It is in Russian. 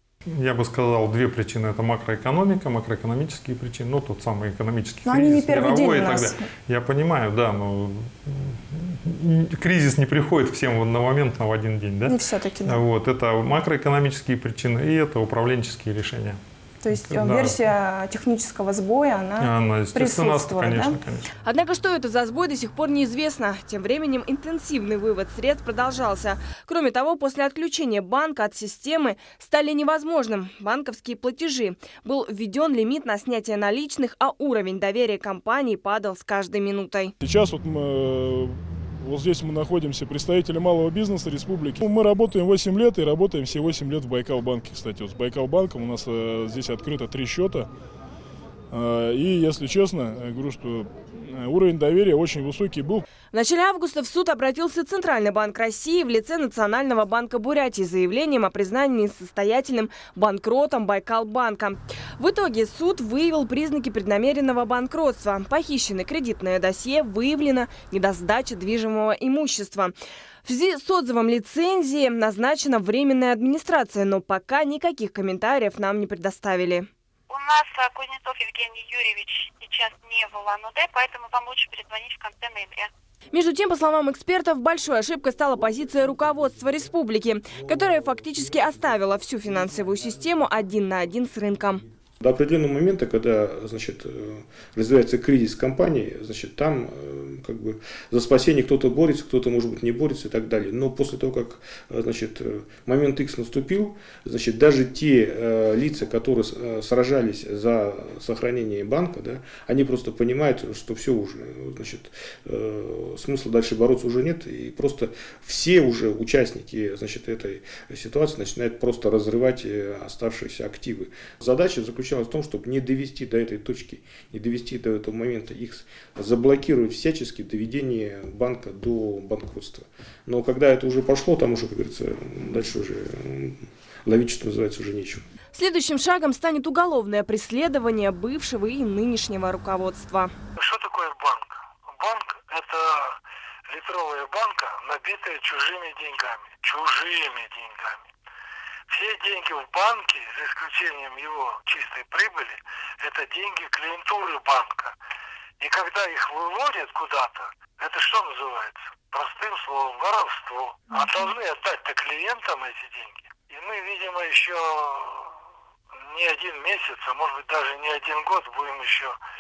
Я бы сказал, две причины. Это макроэкономика, макроэкономические причины. Ну, тот самый экономический но кризис они не первый день мировой у и так далее. Я понимаю, да, но кризис не приходит всем одномоментно в один день, да? Не все-таки, да. Вот, это макроэкономические причины и это управленческие решения. То есть э, Да. версия технического сбоя, она, Она, естественно, присутствует, конечно, да? конечно. Однако, что это за сбой, до сих пор неизвестно. Тем временем интенсивный вывод средств продолжался. Кроме того, после отключения банка от системы стали невозможным банковские платежи. Был введен лимит на снятие наличных, а уровень доверия компании падал с каждой минутой. Сейчас вот мы, э, вот здесь мы находимся, представители малого бизнеса республики. Ну, Мы работаем 8 лет и работаем все 8 лет в Байкал-банке, кстати. Вот с Байкал-банком у нас э, здесь открыто три счета. Э, И, если честно, говорю, что э, уровень доверия очень высокий был. В начале августа в суд обратился Центральный банк России в лице Национального банка Бурятии с заявлением о признании несостоятельным банкротом Байкал-банка. В итоге суд выявил признаки преднамеренного банкротства. Похищены кредитное досье, выявлена недосдача движимого имущества. В связи с отзывом лицензии назначена временная администрация, но пока никаких комментариев нам не предоставили. У нас а, Кузнецов Евгений Юрьевич сейчас не в Улан-Удэ, поэтому вам лучше перезвонить в конце ноября. Между тем, по словам экспертов, большой ошибкой стала позиция руководства республики, которая фактически оставила всю финансовую систему один на один с рынком. До определенного момента, когда значит, э, развивается кризис компании, значит, там э, как бы за спасение кто-то борется, кто-то, может быть, не борется и так далее. Но после того, как э, значит, момент X наступил, значит, даже те э, лица, которые сражались за сохранение банка, да, они просто понимают, что все уже, значит, э, смысла дальше бороться уже нет, и просто все уже участники значит, этой ситуации начинают просто разрывать оставшиеся активы. Задача заключалась в том, чтобы не довести до этой точки, не довести до этого момента X, заблокировать всячески доведение банка до банкротства. Но когда это уже пошло, там уже, как говорится, дальше уже ловить, что называется, уже нечего. Следующим шагом станет уголовное преследование бывшего и нынешнего руководства. Что такое банк? Банк – это литровая банка, набитая чужими деньгами. Чужими деньгами. Все деньги в банке, за исключением его чистой прибыли, это деньги клиентуры банка. И когда их выводят куда-то, это что называется? Простым словом, воровство. А должны отдать-то клиентам эти деньги. И мы, видимо, еще не один месяц, а может быть даже не один год будем еще